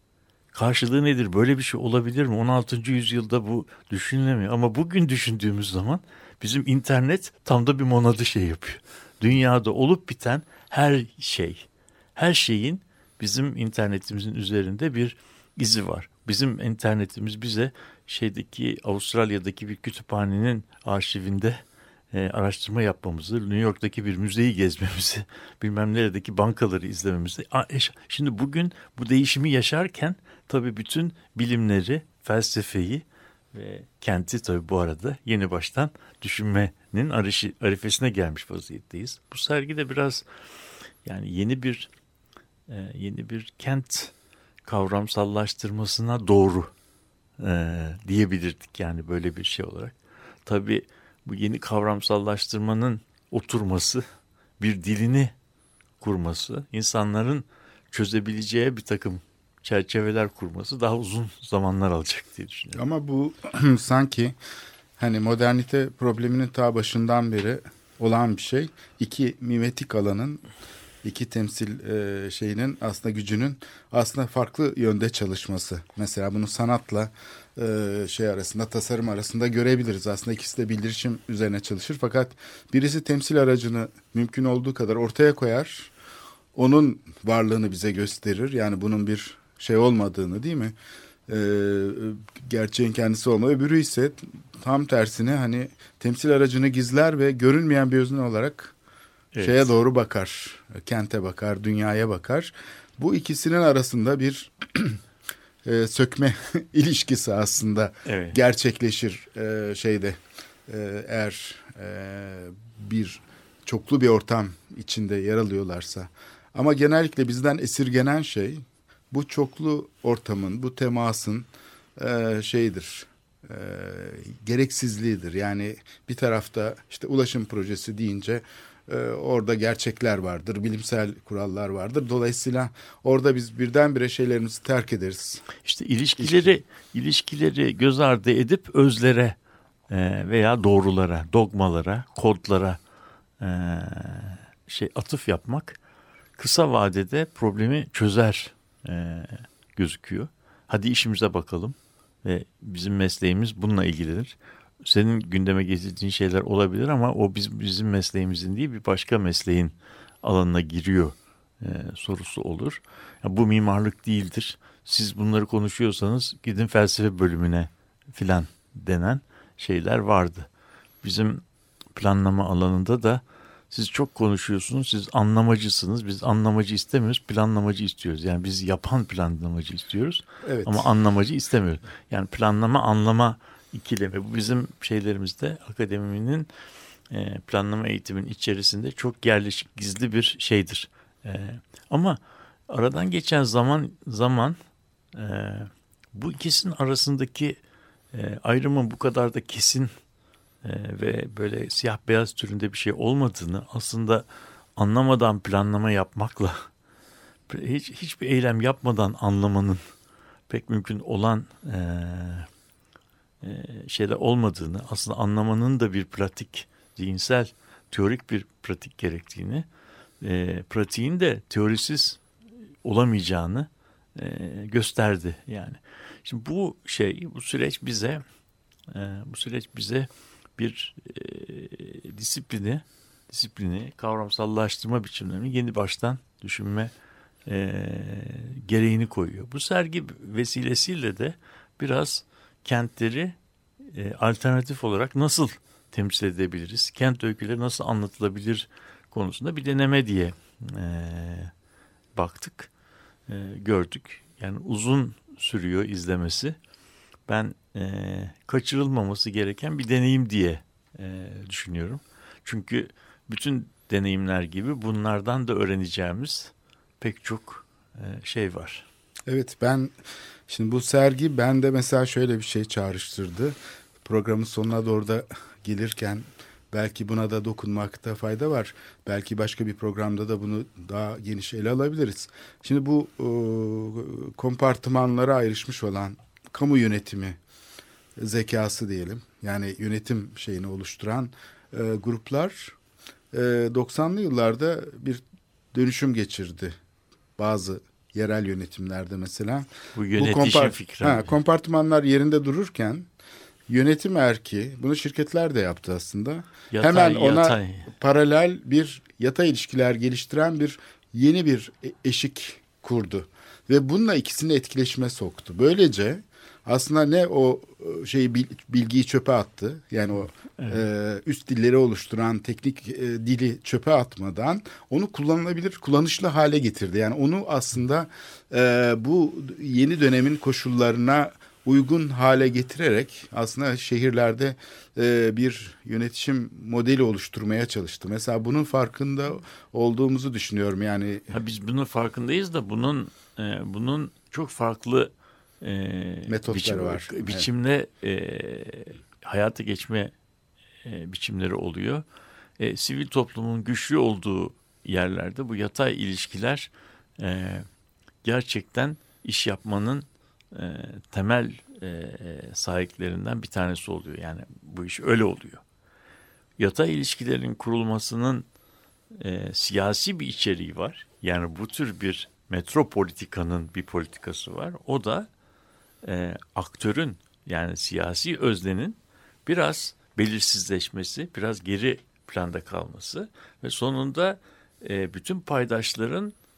Karşılığı nedir? Böyle bir şey olabilir mi? 16. yüzyılda bu düşünülemiyor. Ama bugün düşündüğümüz zaman bizim internet tam da bir monadı şey yapıyor. Dünyada olup biten her şey, her şeyin bizim internetimizin üzerinde bir izi var. Bizim internetimiz bize şeydeki Avustralya'daki bir kütüphanenin arşivinde e, araştırma yapmamızı, New York'taki bir müzeyi gezmemizi, bilmem neredeki bankaları izlememizi. Şimdi bugün bu değişimi yaşarken tabii bütün bilimleri, felsefeyi ve kenti tabii bu arada yeni baştan düşünmenin arifesine gelmiş vaziyetteyiz. Bu sergide biraz yani yeni bir yeni bir kent kavramsallaştırmasına doğru e, diyebilirdik yani böyle bir şey olarak. Tabii bu yeni kavramsallaştırmanın oturması, bir dilini kurması, insanların çözebileceği bir takım çerçeveler kurması daha uzun zamanlar alacak diye düşünüyorum. Ama bu sanki hani modernite probleminin ta başından beri olan bir şey. İki mimetik alanın iki temsil e, şeyinin aslında gücünün aslında farklı yönde çalışması. Mesela bunu sanatla e, şey arasında tasarım arasında görebiliriz. Aslında ikisi de bildirişim üzerine çalışır. Fakat birisi temsil aracını mümkün olduğu kadar ortaya koyar. Onun varlığını bize gösterir. Yani bunun bir şey olmadığını değil mi? E, gerçeğin kendisi olma. Öbürü ise tam tersine hani temsil aracını gizler ve görünmeyen bir özne olarak evet. şeye doğru bakar. Kente bakar, dünyaya bakar. Bu ikisinin arasında bir e, sökme ilişkisi aslında evet. gerçekleşir e, şeyde e, eğer e, bir çoklu bir ortam içinde yer alıyorlarsa. Ama genellikle bizden esirgenen şey bu çoklu ortamın, bu temasın e, şeyidir, e, gereksizliğidir. Yani bir tarafta işte ulaşım projesi deyince e, orada gerçekler vardır, bilimsel kurallar vardır. Dolayısıyla orada biz birdenbire şeylerimizi terk ederiz. İşte ilişkileri İlişki. ilişkileri göz ardı edip özlere e, veya doğrulara, dogmalara, kodlara e, şey atıf yapmak kısa vadede problemi çözer e, gözüküyor. Hadi işimize bakalım ve bizim mesleğimiz bununla ilgilidir. Senin gündeme getirdiğin şeyler olabilir ama o biz, bizim mesleğimizin değil bir başka mesleğin alanına giriyor e, sorusu olur. Yani bu mimarlık değildir. Siz bunları konuşuyorsanız gidin felsefe bölümüne filan denen şeyler vardı. Bizim planlama alanında da siz çok konuşuyorsunuz, siz anlamacısınız. Biz anlamacı istemiyoruz, planlamacı istiyoruz. Yani biz yapan planlamacı istiyoruz Evet. ama anlamacı istemiyoruz. Yani planlama anlama ikilemi. Bu bizim şeylerimizde akademinin e, planlama eğitimin içerisinde çok yerleşik gizli bir şeydir. E, ama aradan geçen zaman zaman e, bu ikisinin arasındaki e, ayrımın bu kadar da kesin e, ve böyle siyah beyaz türünde bir şey olmadığını aslında anlamadan planlama yapmakla hiç hiçbir eylem yapmadan anlamanın pek mümkün olan e, şeyler olmadığını aslında anlamanın da bir pratik zihinsel teorik bir pratik gerektiğini e, pratiğin de teorisiz olamayacağını e, gösterdi yani. Şimdi bu şey bu süreç bize e, bu süreç bize bir e, disiplini disiplini kavramsallaştırma biçimlerini yeni baştan düşünme e, gereğini koyuyor. Bu sergi vesilesiyle de biraz kentleri e, alternatif olarak nasıl temsil edebiliriz? Kent öyküleri nasıl anlatılabilir konusunda bir deneme diye e, baktık, e, gördük. Yani uzun sürüyor izlemesi. Ben e, kaçırılmaması gereken bir deneyim diye e, düşünüyorum. Çünkü bütün deneyimler gibi bunlardan da öğreneceğimiz pek çok e, şey var. Evet ben şimdi bu sergi bende mesela şöyle bir şey çağrıştırdı. Programın sonuna doğru da gelirken belki buna da dokunmakta fayda var. Belki başka bir programda da bunu daha geniş ele alabiliriz. Şimdi bu e, kompartımanlara ayrışmış olan kamu yönetimi zekası diyelim. Yani yönetim şeyini oluşturan e, gruplar e, 90'lı yıllarda bir dönüşüm geçirdi. Bazı yerel yönetimlerde mesela. Bu yönetişim kompart- fikri. Ha, kompartımanlar yerinde dururken yönetim erki bunu şirketler de yaptı aslında. Yatay, Hemen ona yatay. paralel bir yatay ilişkiler geliştiren bir yeni bir e- eşik kurdu. Ve bununla ikisini etkileşime soktu. Böylece aslında ne o şeyi bil- bilgiyi çöpe attı. Yani o e, üst dilleri oluşturan teknik e, dili çöpe atmadan onu kullanılabilir, kullanışlı hale getirdi. Yani onu aslında e, bu yeni dönemin koşullarına uygun hale getirerek aslında şehirlerde e, bir yönetişim modeli oluşturmaya çalıştı. Mesela bunun farkında olduğumuzu düşünüyorum. Yani Ha, biz bunun farkındayız da bunun e, bunun çok farklı e, Metotları biçim- var. Biçimle e, hayata geçme e, biçimleri oluyor. E, sivil toplumun güçlü olduğu yerlerde bu yatay ilişkiler e, gerçekten iş yapmanın e, temel e, sahiplerinden bir tanesi oluyor. Yani bu iş öyle oluyor. Yatay ilişkilerin kurulmasının e, siyasi bir içeriği var. Yani bu tür bir metropolitikanın bir politikası var. O da e, aktörün yani siyasi öznenin biraz belirsizleşmesi, biraz geri planda kalması ve sonunda e, bütün paydaşların